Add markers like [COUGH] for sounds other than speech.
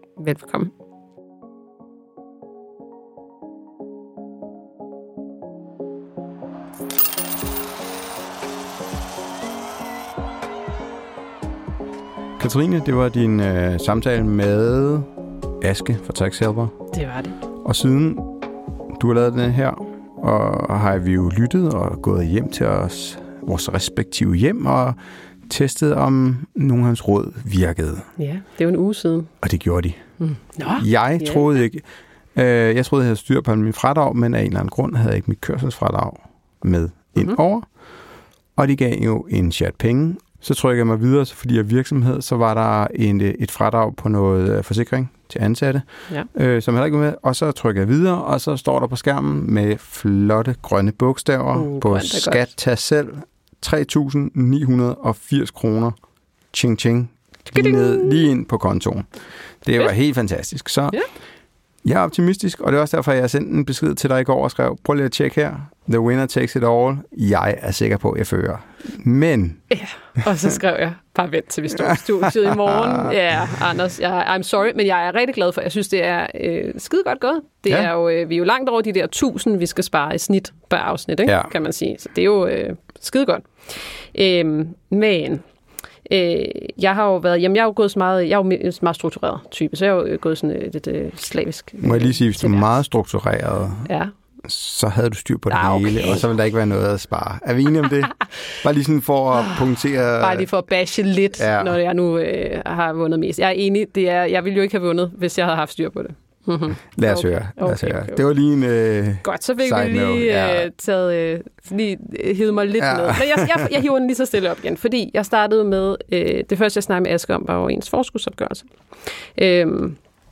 Velkommen. Katrine, det var din øh, samtale med Aske fra Tax Helper. Det var det. Og siden du har lavet den her, og har vi jo lyttet og gået hjem til os, vores respektive hjem, og testet, om nogle af hans råd virkede. Ja, det er jo en uge siden. Og det gjorde de. Mm. Nå, Jeg ja. troede ikke, øh, jeg troede, jeg havde styr på min fradrag, men af en eller anden grund havde jeg ikke mit kørselsfradrag med ind Mhm. over. Og de gav jo en chat penge. Så trykker jeg mig videre, så fordi jeg virksomhed, så var der en, øh, et fradrag på noget øh, forsikring til ansatte, Ja. øh, som heller ikke var med. Og så trykker jeg videre, og så står der på skærmen med flotte grønne bogstaver Uh, på grønt skat tag selv 3.980 kroner. Ching ching. Lige, ned, lige ind på kontoen. Det var helt fantastisk. Så Ja. Jeg er optimistisk, og det er også derfor, jeg sendte en besked til dig i går og skrev, prøv lige at tjekke her. The winner takes it all. Jeg er sikker på, at jeg fører. Men Og så skrev jeg, bare vent til vi står i studiet i morgen. [LAUGHS] Ja, Anders, jeg, I'm sorry, men jeg er rigtig glad for, jeg synes, det er øh, skide godt gået. Det Ja. ja. er jo, øh, vi er jo langt over de der 1000, vi skal spare i snit per afsnit, ikke? Ja. kan man sige. Så det er jo øh, skide godt. Øhm, men øh, jeg har jo været, jamen jeg er jo gået så meget, jeg er jo en meget struktureret type, så jeg er jo gået sådan øh, lidt øh, slavisk. må jeg lige sige, hvis du er meget struktureret, Ja, så havde du styr på det Ah, okay. hele, og så ville der ikke være noget at spare. Er vi enige om det? [LAUGHS] Bare lige sådan for at punktere... bare lige for at bashe lidt, ja. når jeg nu øh, har vundet mest. Jeg er enig, det er, jeg ville jo ikke have vundet, hvis jeg havde haft styr på det. Mhm. Lad os Okay. høre. Lad os Okay, høre. okay. Det var lige en... Øh, Godt, så fik vi lige note, ja. øh, taget, øh, lige øh, hivet mig lidt ja. ned. Men jeg, jeg, jeg hiver den lige så stille op igen, fordi jeg startede med, øh, det første jeg snakkede med Aske om, var jo ens forskudsopgørelse. Øhm,